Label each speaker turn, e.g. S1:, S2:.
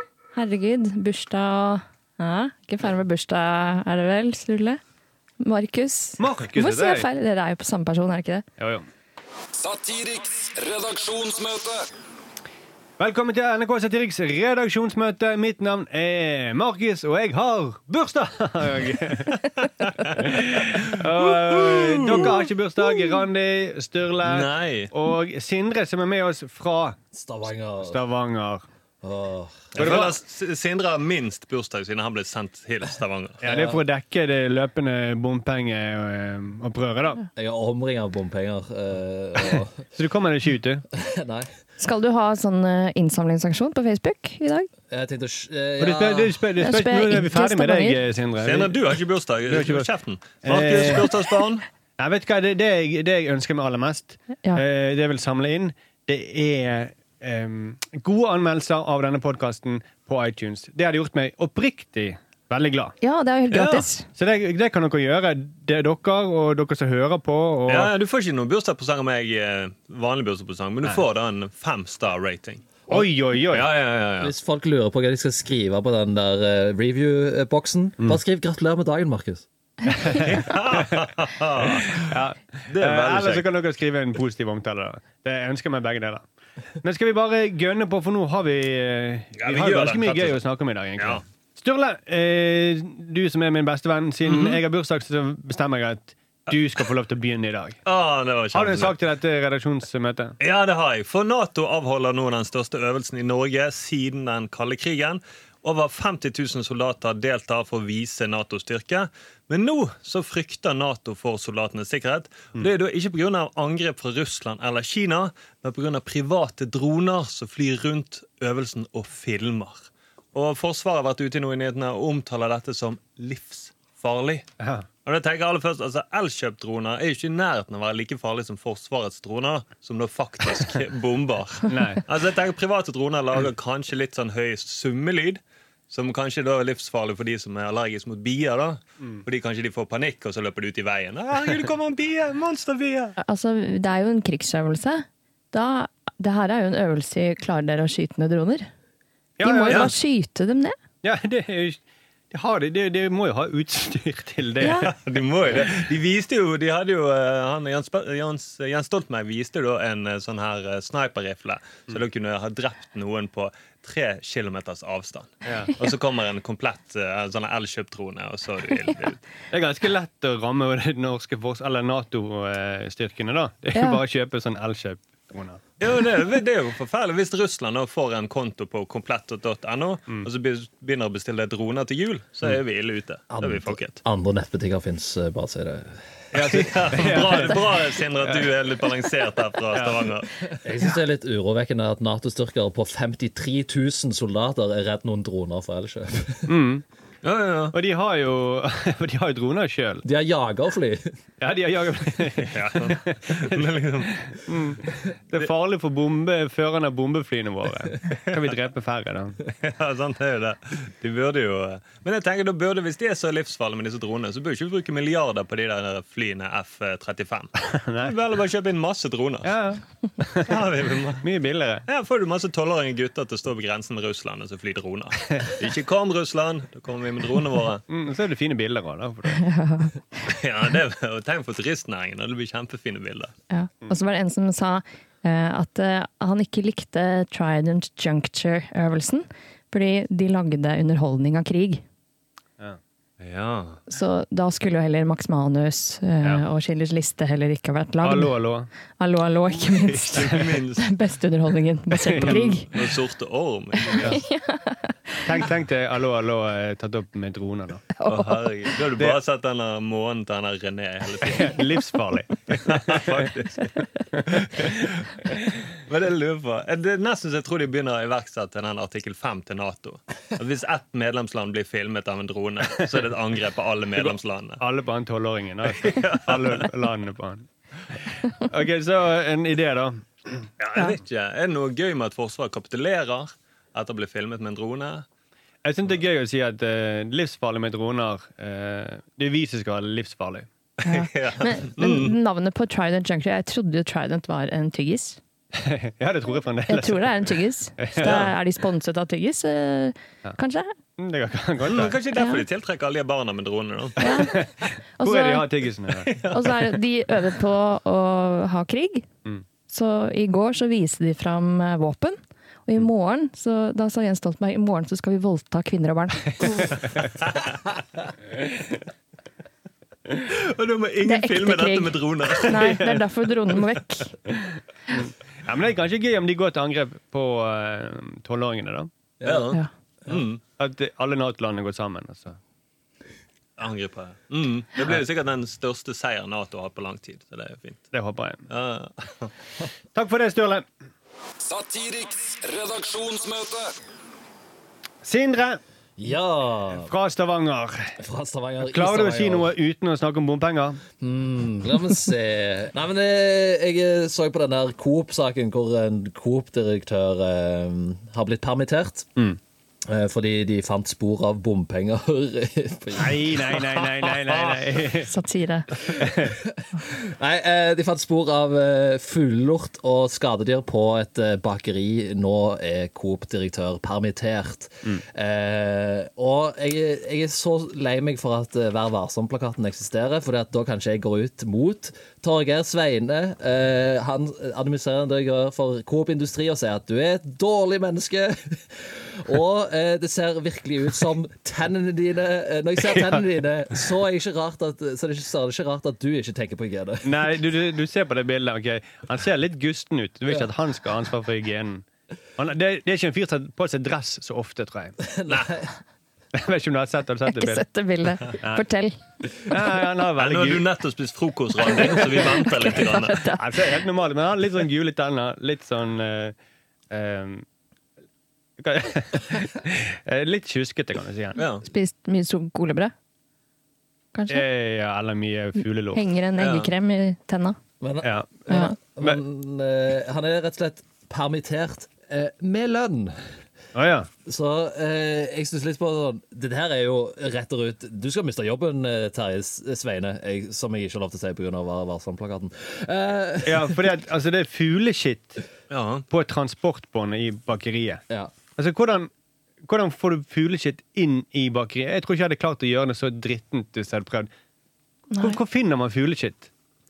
S1: Herregud, bursdag ja, Ikke ferdig med bursdag, er det vel, Sturle? Markus.
S2: Markus,
S1: Hvorfor
S2: det
S1: sier
S2: er-
S1: jeg feil? Dere er jo på samme person, er det ikke det?
S2: Jo, jo.
S3: Satiriks redaksjonsmøte.
S2: Velkommen til NRK Satiriks redaksjonsmøte. Mitt navn er Markus, og jeg har bursdag! Og, eh, dere har ikke bursdag. Randi, Sturle
S4: Nei.
S2: og Sindre, som er med oss fra
S4: Stavanger.
S2: Stavanger.
S4: Jeg føler at S- Sindre har minst bursdag siden han ble sendt til Stavanger.
S2: Ja, Det er for å dekke det løpende bompengeopprøret, da.
S5: Jeg er omringet av bompenger. eh, og,
S2: Så du kommer deg ikke ut, du.
S5: nei.
S1: Skal du ha sånn eh, innsamlingsaksjon på Facebook i dag?
S5: Jeg tenkte å sk- eh,
S2: Og du spør, du
S5: ja.
S2: spør, du
S1: Jeg
S2: spør,
S1: spør
S2: nå er vi
S1: ikke
S2: ferdig med deg,
S1: Stavanger.
S2: Sindre.
S4: Sindre, du har ikke bursdag.
S2: har ikke bursdag.
S4: Kjeften. Markus,
S2: Eh.
S4: bursdagsbarn.
S2: Nei, vet du hva, det, det, jeg, det jeg ønsker meg aller mest,
S1: Ja.
S2: eh, det jeg vil samle inn, det er em, gode anmeldelser av denne podkasten på iTunes. Det hadde gjort meg oppriktig veldig glad.
S1: Ja, det er jo helt
S4: Ja.
S1: gratis.
S2: Så det, det kan dere gjøre, det er dere og dere som hører på. Og,
S4: Ja, du får ikke noen bursdagspresang av meg, eh, vanlig bursdagspresang, men du får da en fem star rating.
S2: Oi, oi, oi!
S4: Ja, ja, ja, ja.
S5: Hvis folk lurer på hva de skal skrive på den der eh, review-boksen,
S2: Mm.
S5: bare skriv 'gratulerer med dagen', Markus.
S4: Det er
S2: Eh, Eller
S4: veldig
S2: så
S4: kjekt.
S2: kan dere skrive en positiv omtale. da. Det jeg ønsker meg begge deler. Men skal vi bare gønne på, for nå har vi, eh,
S4: Ja, vi
S2: vi har
S4: gjør
S2: ganske
S4: det,
S2: mye
S4: rett og
S2: gøy å
S4: slett.
S2: snakke om i dag. egentlig.
S4: Ja.
S2: Sturle, eh, du som er min beste venn, siden
S4: Mhm.
S2: jeg har bursdag, så bestemmer jeg at du skal få lov til å begynne i dag.
S4: Ah, det var
S2: Har du en
S4: kjempeflott.
S2: sak til dette redaksjonsmøtet?
S4: Ja, det har jeg. For Nato avholder nå den største øvelsen i Norge siden den kalde krigen. Over 50 000 soldater deltar for å vise Natos styrke. Men nå så frykter Nato for soldatenes sikkerhet. Og det er da ikke pga. angrep fra Russland eller Kina, men pga. private droner som flyr rundt øvelsen og filmer. Og Forsvaret har vært ute i noen nyhetene og omtaler dette som livsfarlig.
S2: Ja.
S4: Og det tenker jeg aller først, altså Elkjøp-droner er jo ikke i nærheten av å være like farlig som Forsvarets droner, som da faktisk bomber.
S2: Nei.
S4: Altså jeg tenker Private droner lager kanskje litt sånn høy summelyd, som kanskje da er livsfarlig for de som er allergiske mot bier. da Fordi kanskje de får panikk, og så løper de ut i veien. «Å, Herregud, det kommer en bie! Monsterbie!
S1: Altså, det er jo en krigsøvelse. Da, det her er jo en øvelse i klarer dere å skyte ned droner?
S2: Ja,
S1: Vi må jo
S2: ja, ja.
S1: bare skyte dem ned.
S2: ja det, er jo- det, har de, det, det må jo ha utstyr til det.
S1: Ja.
S4: De må jo det. De viste jo, de hadde jo eh, han, Jens, Sp- Jens, Jens Stoltenberg viste jo da en eh, sånn her eh, sniperrifle, så da kunne ha drept noen på tre kilometers avstand. Og så kommer en komplett eh, sånn elkjøptrone, og så er du ild ut.
S2: Det er ganske lett å ramme det norske fors- eller Nato-styrkene, da. Det er jo
S1: Ja.
S2: bare å kjøpe sånn Elkjøp-droner.
S4: Jo, det, er- det er jo forferdelig hvis Russland nå får en konto på komplett.no, og så be- begynner å bestille droner til jul, så er vi ille ute. Da er vi fucket.
S5: Andre nettbutikker fins, bare si det.
S4: Ja, bra, bra, Sindre, at du er litt balansert her fra Stavanger.
S5: Jeg syns det er litt urovekkende at Nato-styrker på 53 000 soldater er redd noen droner for Elkjøp.
S4: Ja, ja, ja.
S2: Og de har jo, og de har jo droner sjøl.
S5: De har jagerfly.
S2: Ja, de har jaget
S4: ja. Men liksom,
S2: Det er farlig for bombe, føreren av bombeflyene våre. Kan vi drepe færre, da?
S4: Ja, sant, det er jo det. De burde jo eh, Men jeg tenker, da burde, hvis de er så livsfarlige med disse dronene, så burde vi ikke bruke milliarder på de der eh, flyene F-35.
S2: Nei.
S4: Vi bør heller bare kjøpe inn masse droner.
S2: Ja,
S4: Ja, vi-
S2: Mye billigere.
S4: ja, får du masse tolvårige gutter til å stå på grensen med Russland og så fly droner. Ikke kom, Russland! Da kommer vi med dronene våre.
S2: Mm, og så er det fine bilder òg, da. For det.
S4: Ja, det er, og Tenk for turistnæringen. Det blir kjempefine bilder.
S1: Ja.
S2: Mm.
S1: Og så var det en som sa eh, at eh, han ikke likte Trident Juncture-øvelsen, fordi de lagde underholdning av krig.
S4: Ja.
S1: Så da skulle jo heller Max Manus eh, og Schindlers liste heller ikke ha vært lagd.
S2: Hallo, hallo.
S1: hallo, hallo, ikke minst.
S4: Ikke minst.
S1: Den beste underholdningen basert på krig.
S4: Og sorte orm.
S2: Tenk, tenk deg hallo, hallo eh, tatt opp med droner, da.
S4: Å, herregud. Da har du bare sett den der månen til den der René hele tiden.
S2: Livsfarlig.
S4: faktisk. Men jeg lurer på Det er nesten så jeg tror de begynner å iverksette den artikkel 5 til Nato. At hvis ett medlemsland blir filmet av en drone, så er det et angrep på alle medlemslandene.
S2: Alle på han tolvåringen. da. Alle landene på han. Ok, så en idé, da.
S4: Ja, jeg vet ikke. Er det noe gøy med at Forsvaret kapitulerer etter å bli filmet med en drone?
S2: Jeg syns det er gøy å si at eh, livsfarlig med droner eh, Det er vi som skal ha det livsfarlig.
S4: Mm.
S1: Men, men navnet på Trident Juncture Jeg trodde jo Trident var en tyggis.
S2: ja, det tror jeg fremdeles.
S1: Jeg tror det er en tyggis. Så da er de sponset av tyggis, eh, kanskje?
S2: Mm, Det kan godt
S4: Men
S2: være.
S4: kanskje derfor de tiltrekker alle de barna med dronene. da.
S1: Og
S2: Hvor er de
S1: så-
S2: har tyggisene? da?
S1: og så er det- de øver på å ha krig.
S4: Mm.
S1: Så i går så viste de fram eh, våpen. Og i
S4: Mm.
S1: morgen, så, da sa Jens Stoltenberg, i morgen så skal vi voldta kvinner og barn.
S4: Og da må
S1: Det er
S4: ingen
S1: ekte
S4: filme dette
S1: krig.
S4: med droner.
S1: Nei, det er derfor dronen må vekk.
S2: Ja, men det er kanskje gøy om de går til angrep på eh, tolvåringene, da.
S4: Ja.
S1: Ja.
S4: Mm.
S2: At eh, alle Nato-landene går sammen. Altså.
S4: Angriper. Mm. Det blir jo sikkert den største seieren Nato har hatt på lang tid. Så det er jo fint.
S2: Det håper jeg.
S4: Ja.
S2: Takk for det, Sturle.
S3: Satiriks redaksjonsmøte.
S2: Sindre
S5: Ja,
S2: fra Stavanger.
S5: fra Stavanger i
S2: Klarer du å si
S5: Stavanger.
S2: noe uten å snakke om bompenger?
S5: Mm, La meg se Nei, men eh, jeg så på den der Coop-saken hvor en Coop-direktør eh, har blitt permittert. Eh, Fordi de fant spor av bompenger.
S2: Nei,
S5: Nei,
S2: nei, nei, nei, nei, nei, nei.
S1: Satire.
S5: eh, de fant spor av eh, fuglelort og skadedyr på et eh, bakeri. Nå er Coop-direktør permittert. Eh, og jeg, jeg er så lei meg for at eh, Vær varsom-plakaten eksisterer, for da kan ikke jeg gå ut mot Torgeir Sveine. Eh, han administrerende direktør for Coop Industri og sier at du er et dårlig menneske. og eh, det ser virkelig ut som tennene dine eh, Når jeg ser tennene dine, så er, jeg ikke rart at, så er det ikke, så er det ikke rart at du ikke tenker på hygiene.
S2: Nei, du, du, du ser på det bildet. ok? Han ser litt gusten ut. Du vil
S5: Ja.
S2: ikke at han skal ha ansvar for hygienen. Han, det, det er ikke en fyr som tar på seg dress så ofte, tror jeg. Jeg vet ikke om du har sett, har du
S1: Jeg har
S2: sett det
S1: ikke
S2: bildet.
S1: sett det bildet. Fortell.
S2: Nei, han har
S4: Nå
S2: veldig
S4: har du
S2: gul.
S4: nettopp spist frokost, Randi, så vi venter litt. Grann.
S2: Nei, for det er helt normalt, men han har litt sånn gule tenner. Litt sånn eh, ehm, hva- eh, Litt tjuskete, kan du si. Han.
S4: Ja.
S1: Spist mye skolebrød? Kanskje?
S2: Eh, Ja, eller mye fuglelort.
S1: Henger en
S4: Ja.
S1: eggekrem i tenna?
S5: Men,
S2: Ja.
S1: Ja.
S5: men eh, han er rett og slett permittert eh, med lønn.
S2: Å ja.
S5: Så eh, jeg stusser litt på sånn Det her er jo rett og rett Du skal miste jobben, eh, Terje S- Sveine, jeg, som jeg ikke har lov til å si pga. Vær varsom-plakaten. Eh,
S2: ja fordi at, altså, det er fugleskitt
S4: Ja.
S2: på transportbåndet i bakeriet.
S5: ja.
S2: Altså, hvordan, hvordan får du fugleskitt inn i bakeriet? Jeg tror ikke jeg hadde klart å gjøre det så drittent hvis jeg hadde prøvd. Hvor, hvor finner man fugleskitt?